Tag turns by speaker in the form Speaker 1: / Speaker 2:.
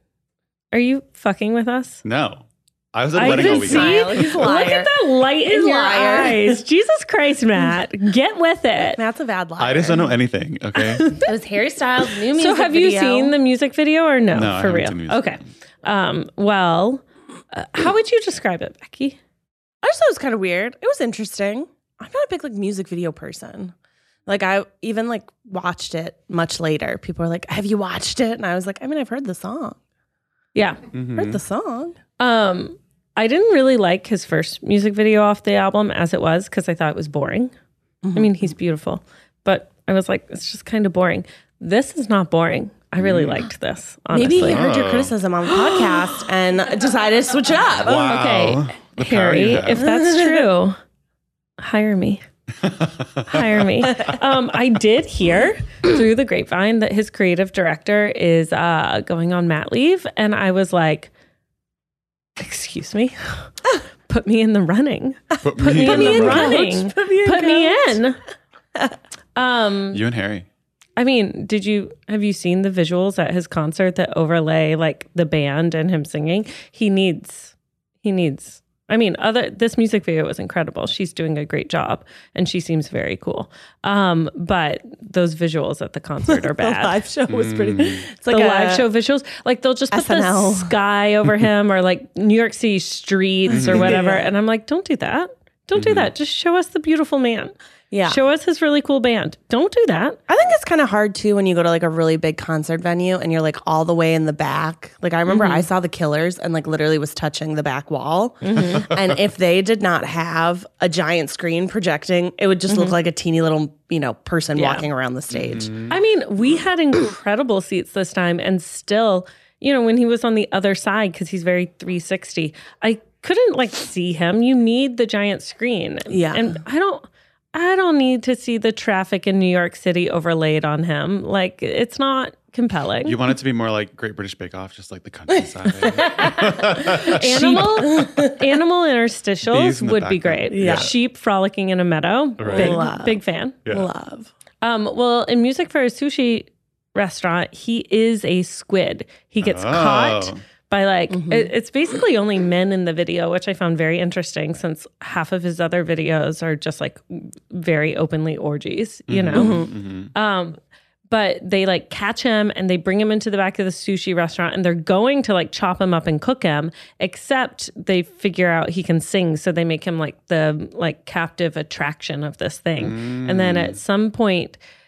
Speaker 1: Are you fucking with us?
Speaker 2: No. I was at a
Speaker 1: I
Speaker 2: wedding all
Speaker 1: can
Speaker 2: weekend.
Speaker 1: see.
Speaker 3: Smile. He's a
Speaker 1: Look
Speaker 3: liar.
Speaker 1: at that light in your
Speaker 3: liar.
Speaker 1: eyes. Jesus Christ, Matt. Get with it.
Speaker 3: Matt's a bad liar.
Speaker 2: I just don't know anything, okay?
Speaker 3: It was Harry Styles' new music
Speaker 1: So have you
Speaker 3: video.
Speaker 1: seen the music video or no?
Speaker 2: No, I
Speaker 1: for
Speaker 2: haven't
Speaker 1: real.
Speaker 2: seen the music
Speaker 1: okay. Um, well, uh, how would you describe it, Becky?
Speaker 3: I just thought it was kind of weird. It was interesting. I'm not a big like music video person. Like I even like watched it much later. People were like, "Have you
Speaker 1: Mm-hmm.
Speaker 2: Mm-hmm.
Speaker 3: watched it?" And I was like, "I mean, I've heard the song.
Speaker 1: Yeah.
Speaker 3: Heard the song."
Speaker 1: Um, I didn't really like his first music video off the album as it was because I thought it was boring. I mean, he's beautiful, but I was like, it's just kind of boring. This is not boring. I really liked this, honestly. Oh.
Speaker 3: Maybe he heard your criticism on the podcast and decided to switch it up.
Speaker 2: Wow.
Speaker 1: Oh, Okay,
Speaker 2: The power
Speaker 1: Harry,
Speaker 2: you have.
Speaker 1: if that's true, hire me. hire me. Um, I did hear through the grapevine that his creative director is uh, going on mat leave, and I was like, "Excuse me, put me in the running.
Speaker 2: put, me
Speaker 1: Put me
Speaker 2: the
Speaker 1: in
Speaker 2: running.
Speaker 1: running. Put me in." Um,
Speaker 2: You and Harry.
Speaker 1: I mean, did you have you seen the visuals at his concert that overlay like the band and him singing? He needs he needs I mean, other this music video was incredible. She's doing a great job and she seems very cool. Um, but those visuals at the concert are
Speaker 3: The
Speaker 1: bad. Mm-hmm.
Speaker 3: live show was pretty. It's like
Speaker 1: the
Speaker 3: a
Speaker 1: live show visuals, like they'll just put
Speaker 3: SNL.
Speaker 1: the sky over him or like New York City streets
Speaker 3: Mm-hmm.
Speaker 1: or whatever. And I'm like, don't do that. Don't do that. Just show us the beautiful man.
Speaker 3: Yeah.
Speaker 1: Show us his really cool band. Don't do that.
Speaker 3: I think it's kind of hard too when you go to like a really big concert venue and you're like all the way in the back. Like I remember
Speaker 1: Mm-hmm.
Speaker 3: I saw the Killers and like literally was touching the back wall.
Speaker 1: Mm-hmm.
Speaker 3: and if they did not have a giant screen projecting, it would just
Speaker 1: Mm-hmm.
Speaker 3: look like a teeny little, you know, person walking around the stage.
Speaker 1: I mean, we had incredible seats this time, and still, you know, when he was on the other side, because he's very 360, I couldn't like see him. You need the giant screen.
Speaker 3: Yeah.
Speaker 1: And I don't. I don't need to see the traffic in New York City overlaid on him. Like it's not compelling.
Speaker 2: You want it to be more like Great British Bake Off, just like the countryside.
Speaker 1: animal animal
Speaker 2: Bees
Speaker 1: interstitials
Speaker 2: in the
Speaker 1: would be
Speaker 2: background.
Speaker 1: great. Sheep frolicking in a meadow. Big,
Speaker 3: Love.
Speaker 1: big fan.
Speaker 3: Love.
Speaker 1: Um, well, in music for a sushi restaurant, he is a squid. He gets
Speaker 2: Oh.
Speaker 1: caught by like
Speaker 3: Mm-hmm.
Speaker 1: it- it's basically only men in the video, which I found very interesting since half of his other videos are just like very openly orgies, you know.
Speaker 2: Mhm.
Speaker 1: Um, but they like catch him and they bring him into the back of the sushi restaurant and they're going to like chop him up and cook him, except they figure out he can sing. So they make him like the like captive attraction of this thing.
Speaker 2: Mm-hmm.
Speaker 1: And then
Speaker 2: Mm.
Speaker 1: at some point